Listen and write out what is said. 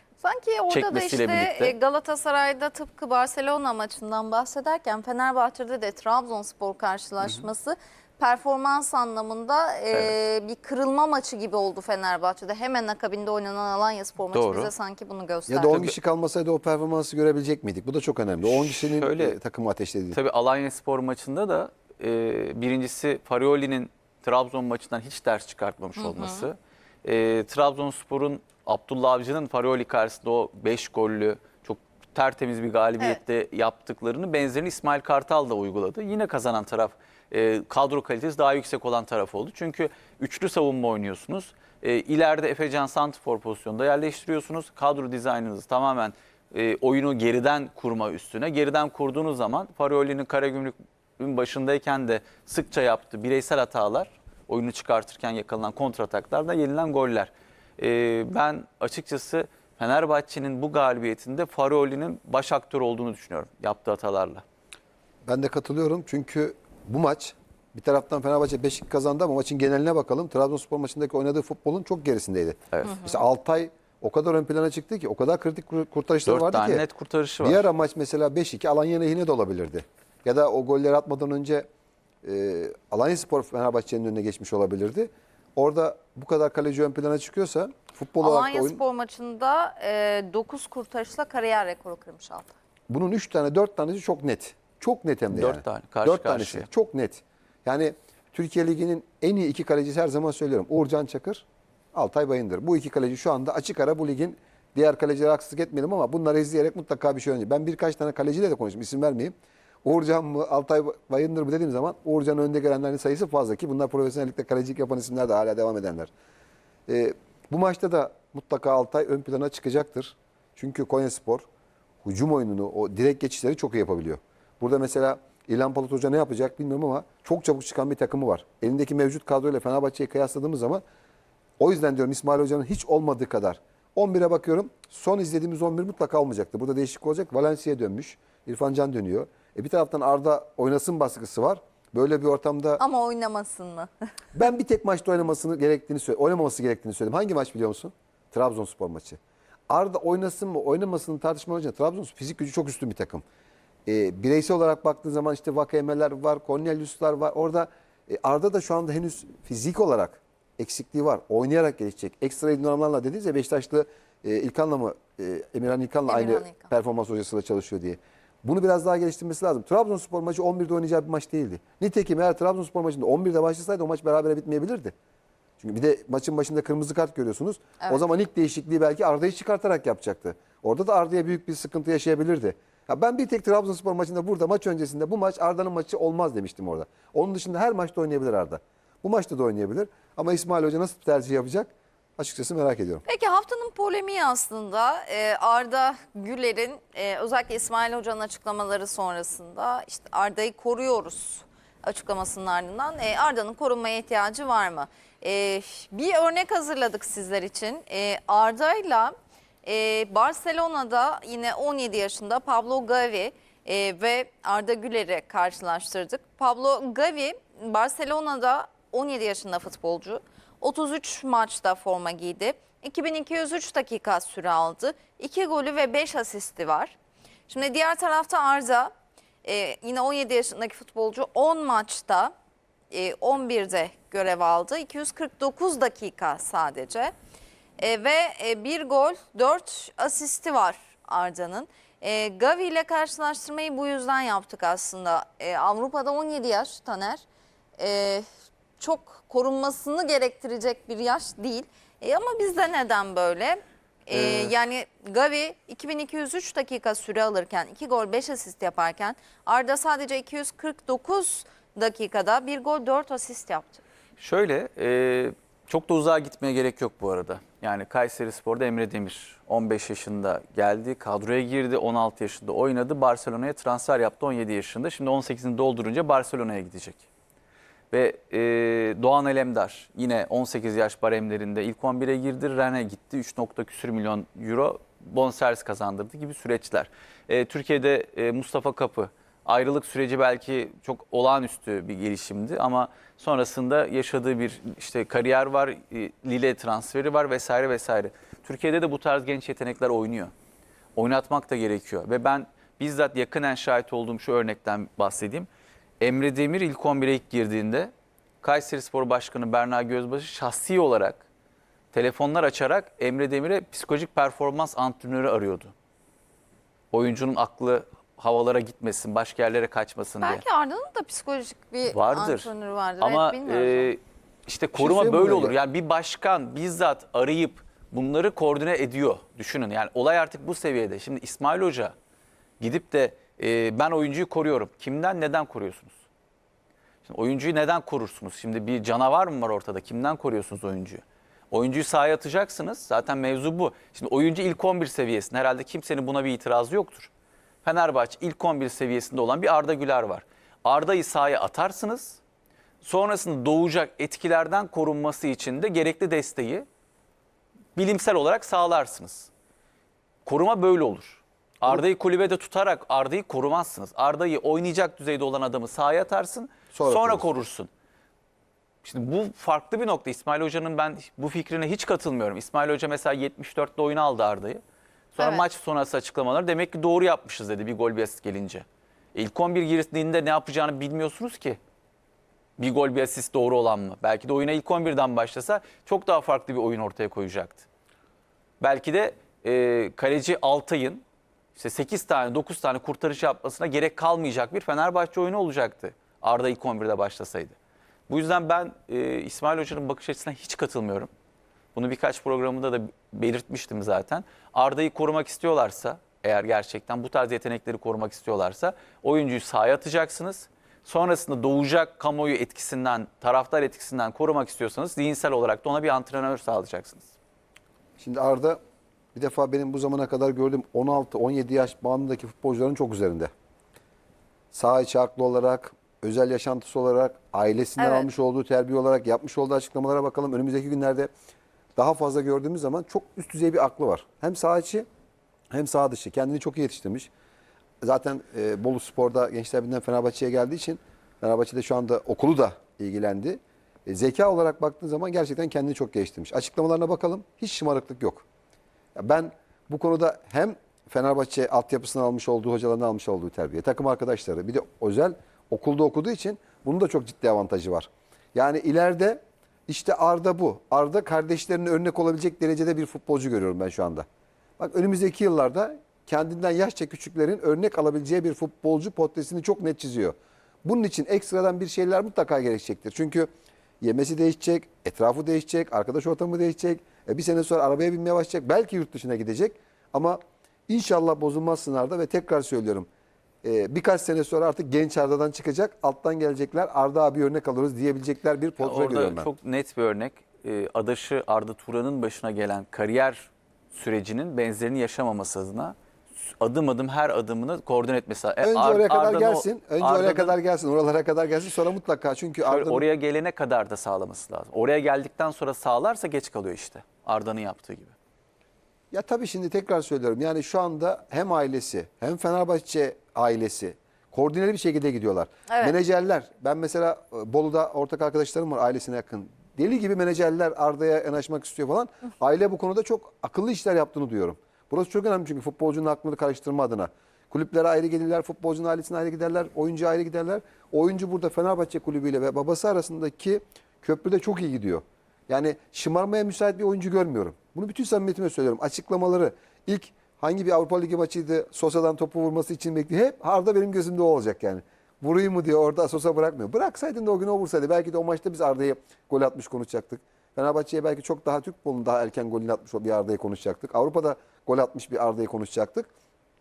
Sanki orada da işte birlikte. e, Galatasaray'da tıpkı Barcelona maçından bahsederken Fenerbahçe'de de Trabzonspor karşılaşması performans anlamında e, bir kırılma maçı gibi oldu Fenerbahçe'de. Hemen akabinde oynanan Alanya Spor maçı Doğru. bize sanki bunu gösterdi. Ya da 10 kişi kalmasaydı o performansı görebilecek miydik? Bu da çok önemli. O 10 kişinin Şöyle- takımı ateşledi. Tabii Alanya Spor maçında da e, birincisi Farioli'nin Trabzon maçından hiç ders çıkartmamış olması. E, Trabzonspor'un Abdullah Avcı'nın Farioli karşısında o 5 gollü tertemiz bir galibiyette yaptıklarını benzerini İsmail Kartal da uyguladı. Yine kazanan taraf e, kadro kalitesi daha yüksek olan taraf oldu. Çünkü üçlü savunma oynuyorsunuz. E, ileride Efecan Santifor pozisyonda yerleştiriyorsunuz. Kadro dizaynınız tamamen e, oyunu geriden kurma üstüne. Geriden kurduğunuz zaman Farioli'nin Karagümrük'ün başındayken de sıkça yaptığı bireysel hatalar, oyunu çıkartırken yakalanan kontrataklarda yenilen goller. E, ben açıkçası Fenerbahçe'nin bu galibiyetinde Farioli'nin baş aktör olduğunu düşünüyorum yaptığı hatalarla. Ben de katılıyorum çünkü bu maç bir taraftan Fenerbahçe Beşik kazandı ama maçın geneline bakalım. Trabzonspor maçındaki oynadığı futbolun çok gerisindeydi. Evet. Mesela Altay o kadar ön plana çıktı ki o kadar kritik kur- kurtarışları Dört vardı tane ki. net kurtarışı var. Bir ara maç mesela 5-2 Alanya lehine de olabilirdi. Ya da o golleri atmadan önce e, Alanya Spor Fenerbahçe'nin önüne geçmiş olabilirdi. Orada bu kadar kaleci ön plana çıkıyorsa futbol olarak da Alanya oyun... Spor maçında e, 9 kurtarışla kariyer rekoru kırmış Altay. Bunun 3 tane 4 tanesi çok net. Çok net hem de Dört yani. tane, karşı Dört tanesi karşıya. çok net. Yani Türkiye Ligi'nin en iyi iki kalecisi her zaman söylüyorum. Uğurcan Çakır, Altay Bayındır. Bu iki kaleci şu anda açık ara bu ligin diğer kalecilere haksızlık etmeyelim ama bunları izleyerek mutlaka bir şey öğrenecek. Ben birkaç tane kaleciyle de konuştum. isim vermeyeyim. Uğurcan mı, Altay Bayındır mı dediğim zaman Uğurcan'ın önde gelenlerin sayısı fazla ki bunlar profesyonellikte kalecilik yapan isimler de hala devam edenler. Ee, bu maçta da mutlaka Altay ön plana çıkacaktır. Çünkü Konyaspor hücum oyununu, o direkt geçişleri çok iyi yapabiliyor. Burada mesela İlhan Palut Hoca ne yapacak bilmiyorum ama çok çabuk çıkan bir takımı var. Elindeki mevcut kadroyla Fenerbahçe'yi kıyasladığımız zaman o yüzden diyorum İsmail Hoca'nın hiç olmadığı kadar. 11'e bakıyorum. Son izlediğimiz 11 mutlaka olmayacaktı. Burada değişiklik olacak. Valencia'ya dönmüş. İrfan Can dönüyor. E bir taraftan Arda oynasın baskısı var. Böyle bir ortamda Ama oynamasın mı? ben bir tek maçta oynamasını gerektiğini söyledim. Oynamaması gerektiğini söyledim. Hangi maç biliyor musun? Trabzonspor maçı. Arda oynasın mı oynamasın tartışma önce Trabzonspor fizik gücü çok üstün bir takım. Ee, bireysel olarak baktığın zaman işte Vakayemeler var, Cornelius'lar var. Orada e, Arda da şu anda henüz fizik olarak eksikliği var. Oynayarak gelişecek. Ekstra idmanlarla dediniz ya Beşiktaşlı e, İlkan'la mı e, Emirhan İlkan'la aynı Emirhan İlkan. performans hocasıyla çalışıyor diye. Bunu biraz daha geliştirmesi lazım. Trabzonspor maçı 11'de oynayacağı bir maç değildi. Nitekim eğer Trabzonspor maçında 11'de başlasaydı o maç berabere bitmeyebilirdi. Çünkü bir de maçın başında kırmızı kart görüyorsunuz. O Evet. zaman ilk değişikliği belki Arda'yı çıkartarak yapacaktı. Orada da Arda'ya büyük bir sıkıntı yaşayabilirdi. Ya ben bir tek Trabzonspor maçında burada maç öncesinde bu maç Arda'nın maçı olmaz demiştim orada. Onun dışında her maçta oynayabilir Arda. Bu maçta da oynayabilir. Ama İsmail Hoca nasıl bir tercih yapacak? Açıkçası merak ediyorum. Peki haftanın polemiği aslında e, Arda Güler'in e, özellikle İsmail Hoca'nın açıklamaları sonrasında işte Arda'yı koruyoruz açıklamasının ardından e, Arda'nın korunmaya ihtiyacı var mı? Bir örnek hazırladık sizler için. E, Arda'yla Barcelona'da yine 17 yaşında Pablo Gavi ve Arda Güler'i karşılaştırdık. Pablo Gavi Barcelona'da 17 yaşında futbolcu. 33 maçta forma giydi. 2203 dakika süre aldı. 2 golü ve 5 asisti var. Şimdi diğer tarafta Arda e, yine 17 yaşındaki futbolcu 10 maçta e, 11'de görev aldı. 249 dakika sadece. E, ve e, bir gol 4 asisti var Arda'nın. E, Gavi ile karşılaştırmayı bu yüzden yaptık aslında. E, Avrupa'da 17 yaş Taner. E, çok korunmasını gerektirecek bir yaş değil. E, ama bizde neden böyle? E, Yani Gavi 2203 dakika süre alırken 2 gol 5 asist yaparken Arda sadece 249 dakikada bir gol 4 asist yaptı. Şöyle e, çok da uzağa gitmeye gerek yok bu arada. Yani Kayseri Spor'da Emre Demir 15 yaşında geldi, kadroya girdi, 16 yaşında oynadı. Barcelona'ya transfer yaptı 17 yaşında. Şimdi 18'ini doldurunca Barcelona'ya gidecek. Ve e, Doğan Elemdar yine 18 yaş baremlerinde ilk 11'e girdi. Rennes'e gitti. 3 nokta küsür milyon euro bonservis kazandırdı gibi süreçler. E, Türkiye'de e, Mustafa Kapı ayrılık süreci belki çok olağanüstü bir gelişimdi ama sonrasında yaşadığı bir işte kariyer var, e, Lille transferi var vesaire vesaire. Türkiye'de de bu tarz genç yetenekler oynuyor. Oynatmak da gerekiyor ve ben bizzat yakinen şahit olduğum şu örnekten bahsedeyim. Emre Demir ilk 11'e ilk girdiğinde Kayseri Spor Başkanı Berna Gözbaşı şahsi olarak telefonlar açarak Emre Demir'e psikolojik performans antrenörü arıyordu. Oyuncunun aklı havalara gitmesin, başka yerlere kaçmasın diye. Belki Arda'nın da psikolojik bir Vardır. antrenörü vardır. Ama evet, bilmiyorum. e, işte şey koruma söyleyeyim böyle olur. Yani bir başkan bizzat arayıp bunları koordine ediyor. Düşünün yani olay artık bu seviyede. Şimdi İsmail Hoca gidip de e, ben oyuncuyu koruyorum. Kimden neden koruyorsunuz? Şimdi oyuncuyu neden korursunuz? Şimdi bir canavar mı var ortada? Kimden koruyorsunuz oyuncuyu? Oyuncuyu sahaya atacaksınız. Zaten mevzu bu. Şimdi oyuncu ilk 11 seviyesinde. Herhalde kimsenin buna bir itirazı yoktur. Fenerbahçe ilk 11 seviyesinde olan bir Arda Güler var. Arda'yı sahaya atarsınız. Sonrasında doğacak etkilerden korunması için de gerekli desteği bilimsel olarak sağlarsınız. Koruma böyle olur. Arda'yı kulübede tutarak Arda'yı korumazsınız. Arda'yı oynayacak düzeyde olan adamı sahaya atarsın, Sonra sonra, korursun. korursun. Şimdi bu farklı bir nokta. İsmail Hoca'nın ben bu fikrine hiç katılmıyorum. İsmail Hoca mesela 74'te oyuna aldı Arda'yı. Sonra Evet. maç sonrası açıklamaları demek ki doğru yapmışız dedi bir gol bir asist gelince. İlk 11 girdiğinde ne yapacağını bilmiyorsunuz ki. Bir gol bir asist doğru olan mı? Belki de oyuna ilk 11'den başlasa çok daha farklı bir oyun ortaya koyacaktı. Belki de e, kaleci Altay'ın işte 8 tane 9 tane kurtarış yapmasına gerek kalmayacak bir Fenerbahçe oyunu olacaktı. Arda ilk 11'de başlasaydı. Bu yüzden ben e, İsmail Hoca'nın bakış açısına hiç katılmıyorum. Bunu birkaç programında da belirtmiştim zaten. Arda'yı korumak istiyorlarsa, eğer gerçekten bu tarz yetenekleri korumak istiyorlarsa oyuncuyu sahaya atacaksınız. Sonrasında doğacak kamuoyu etkisinden, taraftar etkisinden korumak istiyorsanız zihinsel olarak da ona bir antrenör sağlayacaksınız. Şimdi Arda bir defa benim bu zamana kadar gördüğüm 16-17 yaş bandındaki futbolcuların çok üzerinde. Sağ içi haklı olarak, özel yaşantısı olarak, ailesinden Evet. almış olduğu terbiye olarak yapmış olduğu açıklamalara bakalım. Önümüzdeki günlerde daha fazla gördüğümüz zaman çok üst düzey bir aklı var. Hem sağ içi hem sağ dışı. Kendini çok iyi yetiştirmiş. Zaten e, Bolu Spor'da Gençler Birliği'nden Fenerbahçe'ye geldiği için Fenerbahçe'de şu anda okulu da ilgilendi. E, zeka olarak baktığın zaman gerçekten kendini çok geliştirmiş. Açıklamalarına bakalım. Hiç şımarıklık yok. Ben bu konuda hem Fenerbahçe altyapısını almış olduğu, hocalarını almış olduğu terbiye, takım arkadaşları bir de özel okulda okuduğu için bunun da çok ciddi avantajı var. Yani ileride işte Arda bu. Arda kardeşlerine örnek olabilecek derecede bir futbolcu görüyorum ben şu anda. Bak önümüzdeki yıllarda kendinden yaşça küçüklerin örnek alabileceği bir futbolcu portresini çok net çiziyor. Bunun için ekstradan bir şeyler mutlaka gerekecektir. Çünkü yemesi değişecek, etrafı değişecek, arkadaş ortamı değişecek. E bir sene sonra arabaya binmeye başlayacak. Belki yurt dışına gidecek. Ama inşallah bozulmaz Arda ve tekrar söylüyorum. e, birkaç sene sonra artık genç Arda'dan çıkacak. Alttan gelecekler. Arda abi örnek alırız diyebilecekler bir portre görüyorum Orada ben. çok net bir örnek. Ee, adaşı Arda Turan'ın başına gelen kariyer sürecinin benzerini yaşamaması adına adım adım her adımını koordine etmesi. E, Önce Ar- oraya kadar Arda'nın o- gelsin. Önce oraya Arda'nın kadar gelsin. Oralara kadar gelsin. Sonra mutlaka çünkü Arda'nın oraya gelene kadar da sağlaması lazım. Oraya geldikten sonra sağlarsa geç kalıyor işte. Arda'nın yaptığı gibi. Ya tabii şimdi tekrar söylüyorum. Yani şu anda hem ailesi hem Fenerbahçe ailesi koordineli bir şekilde gidiyorlar. Evet. Menajerler. Ben mesela e, Bolu'da ortak arkadaşlarım var ailesine yakın. Deli gibi menajerler Arda'ya yanaşmak istiyor falan. Aile bu konuda çok akıllı işler yaptığını duyuyorum. Burası çok önemli çünkü futbolcunun aklını karıştırma adına. Kulüplere ayrı gelirler, futbolcunun ailesine ayrı giderler, oyuncu ayrı giderler. Oyuncu burada Fenerbahçe kulübüyle ve babası arasındaki köprüde çok iyi gidiyor. Yani şımarmaya müsait bir oyuncu görmüyorum. Bunu bütün samimiyetime söylüyorum. Açıklamaları ilk hangi bir Avrupa Ligi maçıydı Sosa'dan topu vurması için bekliyor. Hep Arda benim gözümde o olacak yani. Vurayım mı diyor orada Sosa bırakmıyor. Bıraksaydın da o gün o vursaydı. Belki de o maçta biz Arda'yı gol atmış konuşacaktık. Fenerbahçe'ye belki çok daha Türk futbolunun daha erken golünü atmış bir Arda'yı konuşacaktık. Avrupa'da gol atmış bir Arda'yı konuşacaktık.